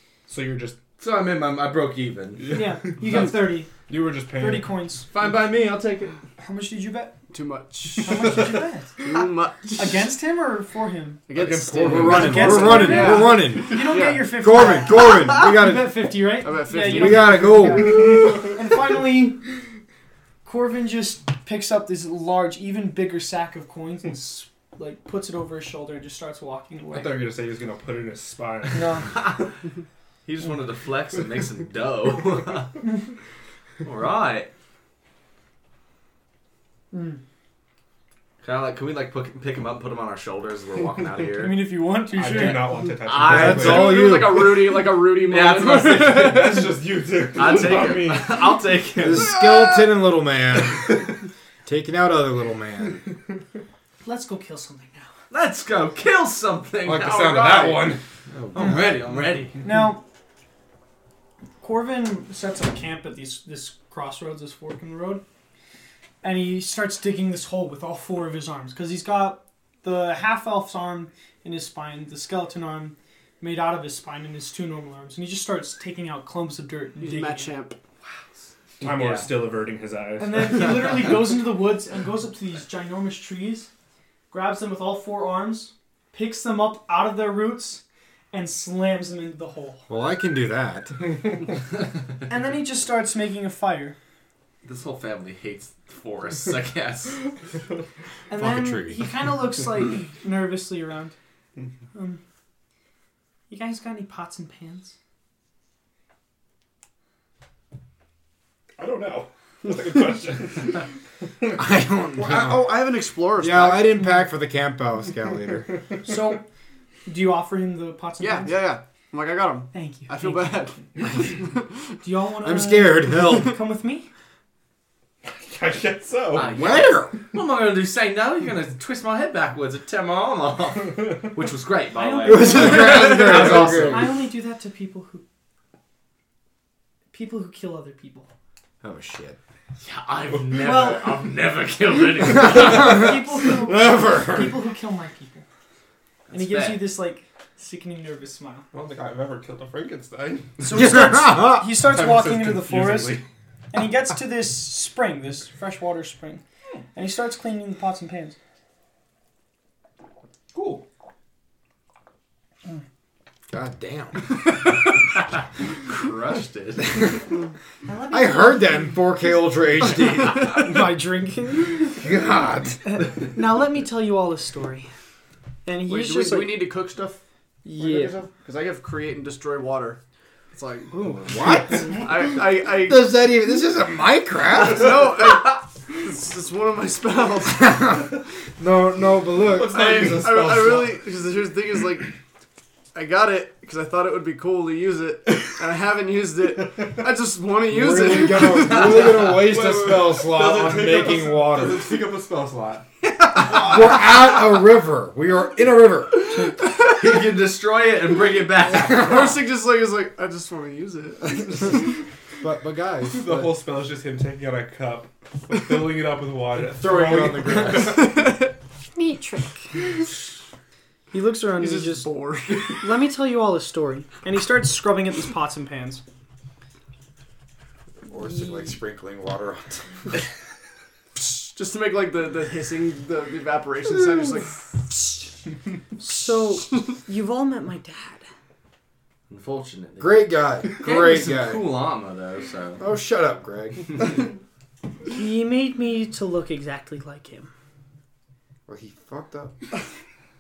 So you're just So I'm in my, I broke even. Yeah. Yeah, you get 30. you were just paying. 30 coins. Fine by me, I'll take it. How much did you bet? Too much. How much did you bet? Too much. Against him or for him? Against Against We're him. running. Against we're him. running. Yeah. We're running. You don't Yeah. get your 50. Gorin, Gorin. We You gotta, bet 50, right? I bet Yeah, 50. you we don't- gotta go. and finally, Corvin just picks up this large, even bigger sack of coins and s- like puts it over his shoulder and just starts walking I away. thought you were gonna say he was gonna put it in his spine. No, He just wanted to flex and make some dough. All right. Mm. Can I like? Can we like pick, pick him up, and put him on our shoulders as we're walking out of I here? mean if you want to, I sure. do not want to touch him. I- That's That's all. all. It was like a Rudy, like a Rudy Yeah, moment. that's what I said. That's just you too. I'll Not take me. him. I'll take him. The skeleton and little man taking out other little man. Let's go kill something now. Let's go kill something. I like the All sound of right. that one. Oh, Oh, I'm ready. I'm ready. Now, Corvin sets up camp at these this crossroads, this fork in the road, and he starts digging this hole with all four of his arms because he's got the half elf's arm in his spine, the skeleton arm made out of his spine, and his two normal arms, and he just starts taking out clumps of dirt and He's digging. Matt it. Champ. Time Lord's Yeah. still averting his eyes. And then he literally goes into the woods and goes up to these ginormous trees, grabs them with all four arms, picks them up out of their roots, and slams them into the hole. Well, I can do that. And then he just starts making a fire. This whole family hates forests, I guess. And Fuck a then tree. he kind of looks like nervously around. Um, you guys got any pots and pans? I don't know. That's a good question. I don't know. oh, I have an explorer's yeah, pack. I didn't pack for the camp out, scout leader. So, do you offer him the pots and yeah, pans? yeah, yeah. I'm like, I got him. Thank you. I feel thank bad. you. Do y'all want to? I'm scared. Help. Come with me. I guess so. Ah, yeah. Where? What am I gonna do? Say no? You're gonna twist my head backwards and tear my arm off, which was great, by the I way. don't- It was in the ground. There. That was It's all awesome. good. I only do that to people who people who kill other people. Oh shit. Yeah, I've never, Well- I've never killed anyone. people who people who kill my people. and he That's gives fair. you this like sickening nervous smile. I don't think I've ever killed a Frankenstein. So he starts, he starts Simon walking says into the forest confusingly. and he gets to this spring, this freshwater spring. And he starts cleaning the pots and pans. Cool. God damn. Crushed it. I heard that in 4K Ultra HD. by drinking. God. Now let me tell you all a story. And he's Wait, do, we, just do we like, need to cook stuff? yeah. Because I give create and destroy water. It's like, What? I, I, I Does that even? This isn't Minecraft. no, I, it's, it's one of my spells. No, no, but look. I, use a I, spell I slot. really because the thing is like I got it because I thought it would be cool to use it, and I haven't used it. I just want to use really it. gonna, really gonna waste Wait, a wait, spell wait. slot Does it on take up making a- water. Does it take up a spell slot? We're at a river. We are in a river. He can destroy it and bring it back. First thing just like is like I just want to use it. But but guys, The but- whole spell is just him taking out a cup, filling it up with water, throwing it on the grass. Neat trick. He looks around He's and just, he just bored. Let me tell you all a story. And he starts scrubbing at these pots and pans. or is it like sprinkling water on? just to make like the, the hissing the, the evaporation sound. Just like So, you've all met my dad. Unfortunately. Great guy. Gave me Great some guy. Cool armor though, so. Oh, shut up, Greg. He made me to look exactly like him. Well, he fucked up.